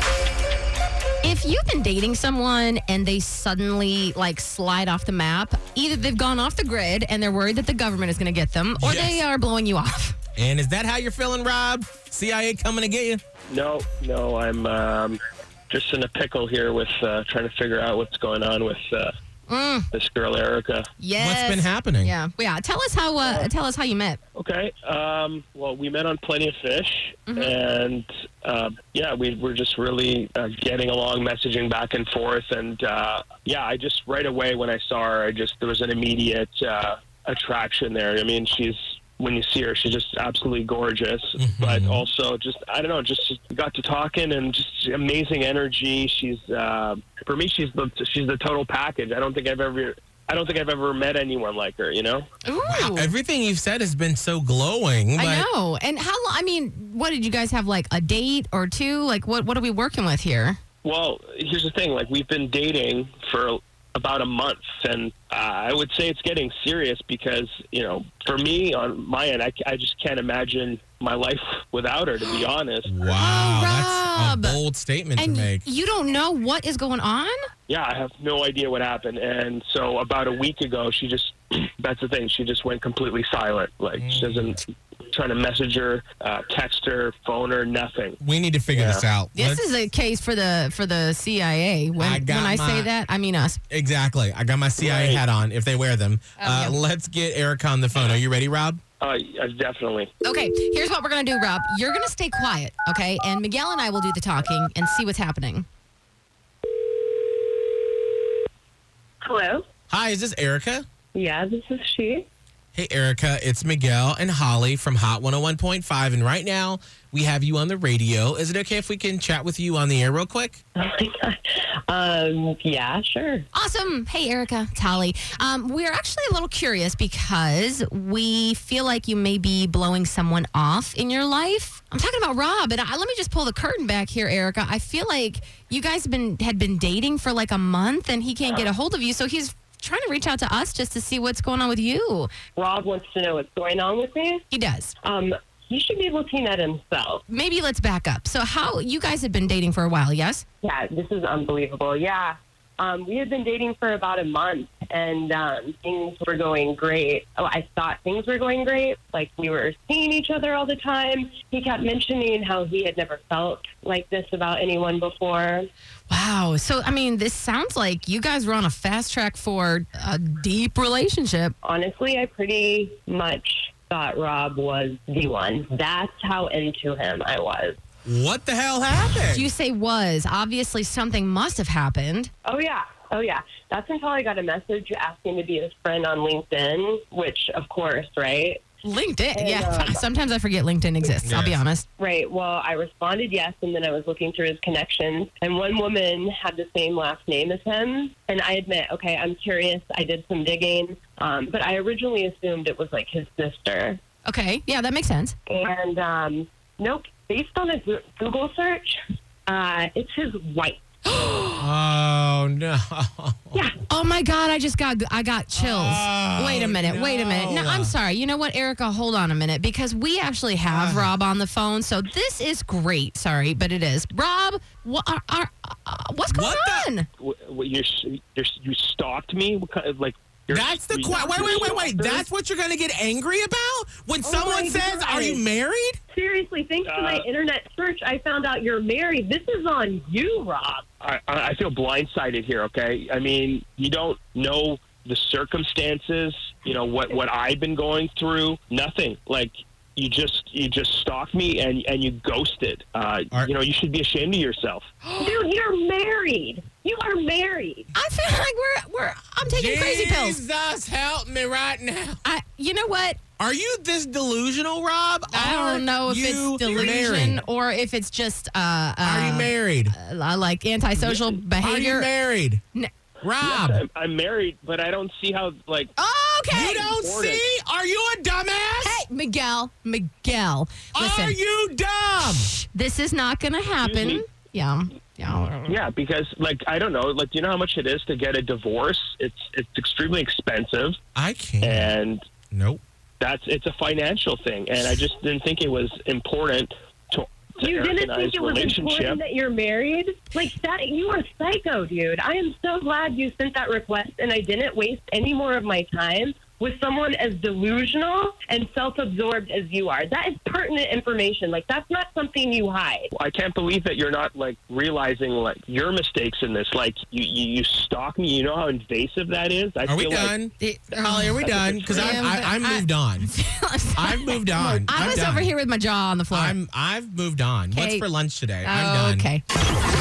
If you've been dating someone and they suddenly like slide off the map, either they've gone off the grid and they're worried that the government is going to get them, or Yes. they are blowing you off. And is that how you're feeling, Rob? CIA coming to get you? No, no, I'm um, just in a pickle here with uh, trying to figure out what's going on with uh, this girl Erica. Yes. What's been happening? Yeah, yeah. Tell us how. Uh, tell us how you met. Okay, um, well, we met on Plenty of Fish, and uh, yeah, we were just really uh, getting along, messaging back and forth, and uh, yeah, I just right away when I saw her, I just there was an immediate uh, attraction there. I mean, she's. When you see her, she's just absolutely gorgeous, but also just I don't know, just got to talking and just amazing energy. She's uh, for me, she's the she's the total package. I don't think I've ever I don't think I've ever met anyone like her. You know, Ooh. Everything you've said has been so glowing. But I know. And how long? I mean, what did you guys have? Like a date or two? Like what? What are we working with here? Well, here's the thing. Like, we've been dating for about a month, and uh, I would say it's getting serious because, you know, for me, on my end, I, c- I just can't imagine my life without her, to be honest. Wow, Oh, Rob. that's a bold statement And to make. you don't know what is going on. Yeah, I have no idea what happened. And so, about a week ago, she just, that's the thing, she just went completely silent. Like, she doesn't, trying to message her, uh, text her, phone her, nothing. We need to figure Yeah. this out. This Let's- is a case for the for the CIA. When I got when I say my- that, I mean us. exactly. I got my CIA Right. hat on if they wear them. uh, Oh, yeah. Let's get Erica on the phone. Are you ready, Rob? Uh, yeah, definitely. Okay, here's what we're gonna do, Rob. You're gonna stay quiet, okay? And Miguel and I will do the talking and see what's happening. Hello. Hi, is this Erica? Yeah, this is she. Hey, Erica, it's Miguel and Holly from Hot 101.5. And right now, we have you on the radio. Is it okay if we can chat with you on the air real quick? Oh my god. Um. Yeah. Sure. Awesome. Hey, Erica, it's Holly. Um, we're actually a little curious because we feel like you may be blowing someone off in your life. I'm talking about Rob, and I, let me just pull the curtain back here, Erica. I feel like you guys have been had been dating for like a month, and he can't get a hold of you, so he's trying to reach out to us just to see what's going on with you. Rob wants to know what's going on with me. He does. Um. He should be looking at himself. Maybe let's back up. So, how you guys have been dating for a while? Yes. Yeah. This is unbelievable. Yeah. Um, we had been dating for about a month, and um, things were going great. Oh, I thought things were going great. Like we were seeing each other all the time. He kept mentioning how he had never felt like this about anyone before. Wow. So, I mean, this sounds like you guys were on a fast track for a deep relationship. honestly, I pretty much thought Rob was the one. That's how into him I was. What the hell happened? You say was. Obviously, something must have happened. Oh, yeah. Oh, yeah. That's until I got a message asking to be his friend on LinkedIn, which, of course, right? LinkedIn. Yeah. Sometimes I forget LinkedIn exists. I'll be Yes. honest. Right. Well, I responded yes, and then I was looking through his connections, and one woman had the same last name as him. And I admit, okay, I'm curious. I did some digging, um, but I originally assumed it was like his sister. Okay. Yeah, that makes sense. And um, nope, based on a Goo- Google search, uh, it's his wife. oh, no. Yeah, Oh my God! I just got I got chills. Oh, wait a minute. Wait a minute. No, no. I'm sorry. You know what, Erica? Hold on a minute because we actually Uh. have Rob on the phone. So this is great. Sorry, but it is Rob. What are, are, uh, what's going What the- on? W- w- You're, s- you're, s- you stalked me? What kind of, like, you're- That's the you- question. Wait, you're wait, wait, wait. stalkers? That's what you're going to get angry about? When Oh someone my says, God. Are you married? seriously, thanks to my Uh, internet search, I found out you're married. This is on you, Rob. I, I I feel blindsided here. Okay, I mean, you don't know the circumstances. You know what what I've been going through. Nothing like you just you just stalked me and and you ghosted. Uh, Are- you know you should be ashamed of yourself. Dude, you're married. You are married. I feel like we're we're I'm taking crazy pills. Jesus, help me right now. I you know what? Are you this delusional, Rob? I Are don't know if you it's delusion married? or if it's just uh, uh Are you married? uh, like antisocial Are you behavior. married? N- Rob, I'm, I'm married, but I don't see how like okay. you don't Important. see? Are you a dumbass? Hey, Miguel, Miguel. Listen, Are you Mm-hmm. dumb? this is not going to Excuse happen. me? Yeah. Yeah. yeah because like I don't know like do you know how much it is to get a divorce. It's it's extremely expensive I can't. and Nope. that's it's a financial thing, and I just didn't think it was important to. to You didn't recognize think it was relationship. important that you're married? Like that, you are psycho, dude. I am so glad you sent that request, and I didn't waste any more of my time with someone as delusional and self-absorbed as you are. That is pertinent information. Like that's not something you hide. I can't believe that you're not like realizing like your mistakes in this. Like you, you, you stalk me. You know how invasive that is. I Are we feel like done? Holly, are we done? Because I, Yeah, I, I but I- moved on. I've moved on. I I'm was done. over here with my jaw on the floor. I'm, I've moved on. What's Okay. for lunch today? Oh, I'm done. Okay.